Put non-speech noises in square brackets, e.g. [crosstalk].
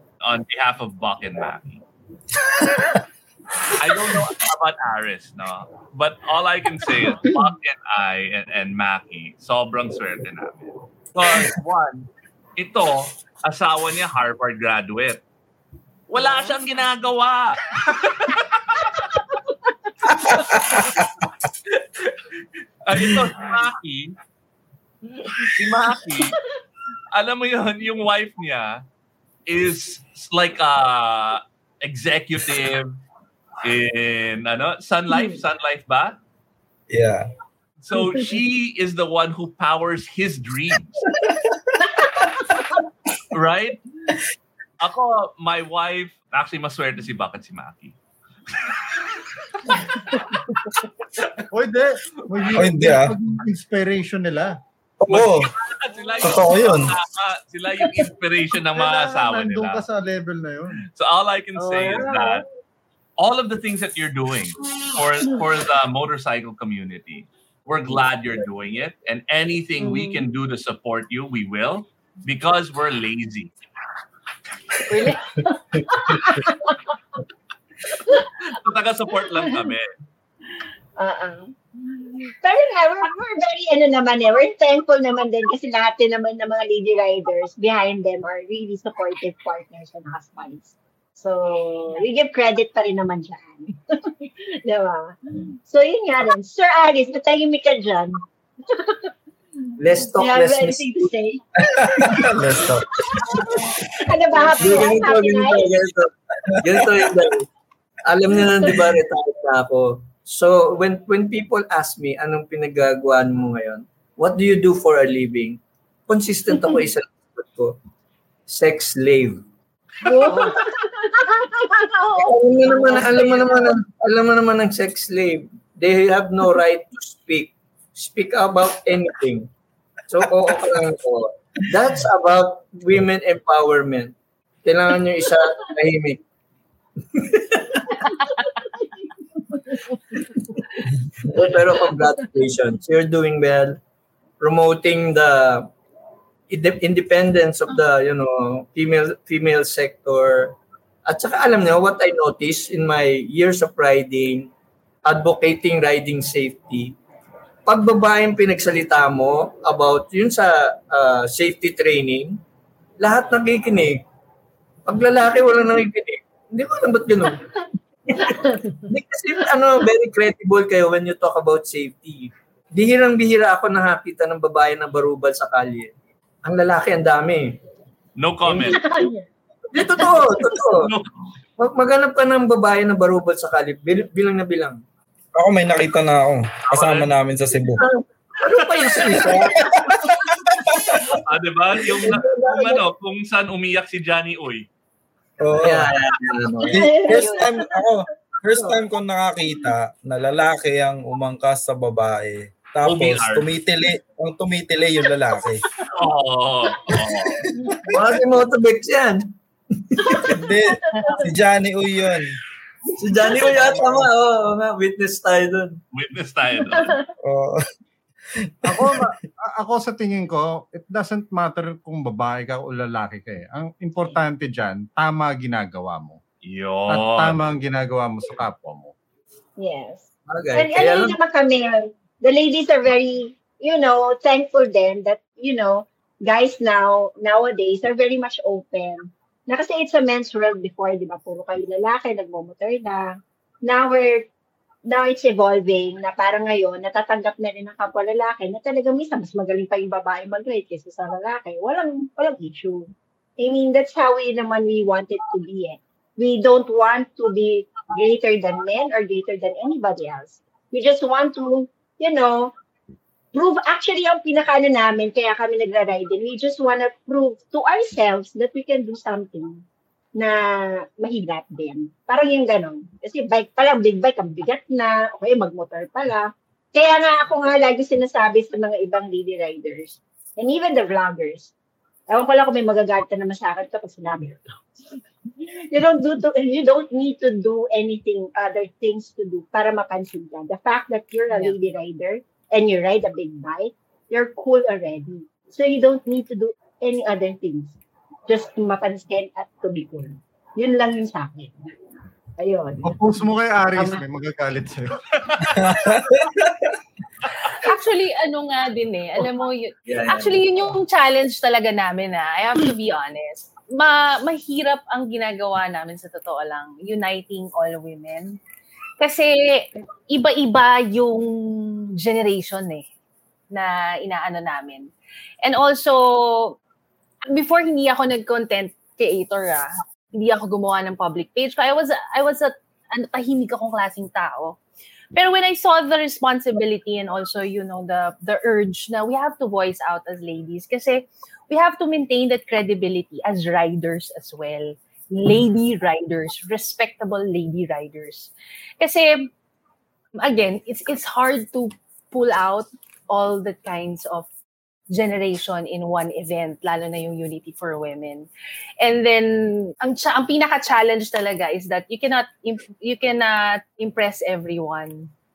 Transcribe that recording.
on behalf of Buck and Mackie. [laughs] I don't know about Aris, no? But all I can say is Buck and I and, and Mackie, sobrang swerte namin. Because one, ito, asawa niya Harvard graduate. Wala siyang ginagawa. [laughs] At ito, si Maki, si Maki, alam mo yun, yung wife niya is like a executive in ano, Sun Life, Sun Life ba? Yeah. So she is the one who powers his dreams. [laughs] right? Ako, my wife, actually maswerte si Bakit si Maki. O hindi. O, hindi, ah. Inspiration nila. Oo. [laughs] sila Totoo yun. tama, sila yung inspiration ng mga Kailangan asawa nandun ka sa level na yun. So all I can say is oh, that all of the things that you're doing for for the motorcycle community, we're glad you're doing it. And anything we mm-hmm. can do to support you, we will, because we're lazy. really? [laughs] So taga-support lang kami. [laughs] Uh-uh. Pero nga, we're, we're very, ano naman eh, we're thankful naman din kasi lahat din naman ng mga lady riders behind them are really supportive partners and husbands. So, we give credit pa rin naman dyan. [laughs] diba? So, yun nga rin. Sir Alice, natahimik ka dyan. [laughs] Let's talk, have let's anything to say? [laughs] Let's talk. Ano ba? Happy life? Happy ganito, life? ganito. Ganito. Alam niyo na, di ba, retired na ako. So, when when people ask me, anong pinagagawa mo ngayon? What do you do for a living? Consistent ako isa lang sagot ko. Sex slave. [laughs] Alam mo naman, alam mo naman, alam mo naman ng sex slave. They have no right to speak. Speak about anything. So, oo ka lang ko. That's about women empowerment. Kailangan nyo isa tahimik. [laughs] Pero congratulations. You're doing well. Promoting the inde- independence of the, you know, female female sector. At saka alam niyo, what I noticed in my years of riding, advocating riding safety, pag babaeng pinagsalita mo about yun sa uh, safety training, lahat nakikinig. Pag lalaki, wala nakikinig. Hindi ko alam ba't ganun. Kasi ano, very credible kayo when you talk about safety. Bihirang-bihira ako nakakita ng babae na barubal sa kalye. Ang lalaki, ang dami. No comment. Hindi, totoo, totoo. [laughs] No. Mag- Maghanap ka ng babae na barubal sa kalye, bil- bilang na bilang. Ako may nakita na ako. Kasama namin sa Cebu. Ano pa yung isa? Ah, di ba? Yung, yung ano, kung saan umiyak si Johnny Uy. Oo. Yeah. [laughs] Di- First time ako, first time ko nakakita na lalaki ang umangkas sa babae. Tapos OBR. tumitili, ang tumitili yung lalaki. [laughs] Oo. Oh, Mga si Motobex yan. Hindi, si Johnny Uy yun. Si Johnny ko yata nga, oo oh, witness tayo dun. Witness tayo doon. Oo. Ako, ako sa tingin ko, it doesn't matter kung babae ka o lalaki ka eh. Ang importante dyan, tama ginagawa mo. At Yun. tama ang ginagawa mo sa kapwa mo. Yes. Okay. And Kaya ano naman kami, the ladies are very, you know, thankful then that, you know, guys now, nowadays are very much open. Na kasi it's a men's world before, di ba? Puro kayo lalaki, nagmomotor lang. Now we're, now it's evolving na parang ngayon, natatanggap na rin ng kapwa lalaki na talagang minsan mas magaling pa yung babae mag-ride kaysa sa lalaki. Walang, walang issue. I mean, that's how we naman we want it to be eh. We don't want to be greater than men or greater than anybody else. We just want to, you know, prove, actually, ang pinakaano namin, kaya kami nagra-ride din, we just want to prove to ourselves that we can do something na mahirap din. Parang yung ganon. Kasi bike pa lang, big bike, ang bigat na, okay, magmotor pala. Kaya nga ako nga lagi sinasabi sa mga ibang lady riders, and even the vloggers, ewan ko lang kung may magagata naman sa akin kapag sinabi ko. [laughs] you don't do to, you don't need to do anything other things to do para mapansin ka. The fact that you're a Yeah. lady rider and you ride a big bike, you're cool already. So you don't need to do any other things. Just mapansin at to be cool. Yun lang yung sa akin. Ayun. O post mo kay Aris, may magagalit sa'yo. [laughs] Actually, ano nga din eh. Alam mo, yun, Yeah, yeah. actually, yun yung challenge talaga namin ah. I have to be honest. Ma mahirap ang ginagawa namin sa totoo lang, uniting all women. Kasi iba-iba yung generation eh na inaano namin. And also, before hindi ako nag-content creator ah, hindi ako gumawa ng public page. I was, I was a, ano, tahimik akong klaseng tao. Pero when I saw the responsibility and also, you know, the the urge na we have to voice out as ladies kasi we have to maintain that credibility as riders as well. Lady riders, respectable lady riders. Kasi again, it's it's hard to pull out all the kinds of generation in one event, lalo na yung Unity for Women. And then, ang, cha- ang pinaka-challenge talaga is that you cannot, imp- you cannot impress everyone.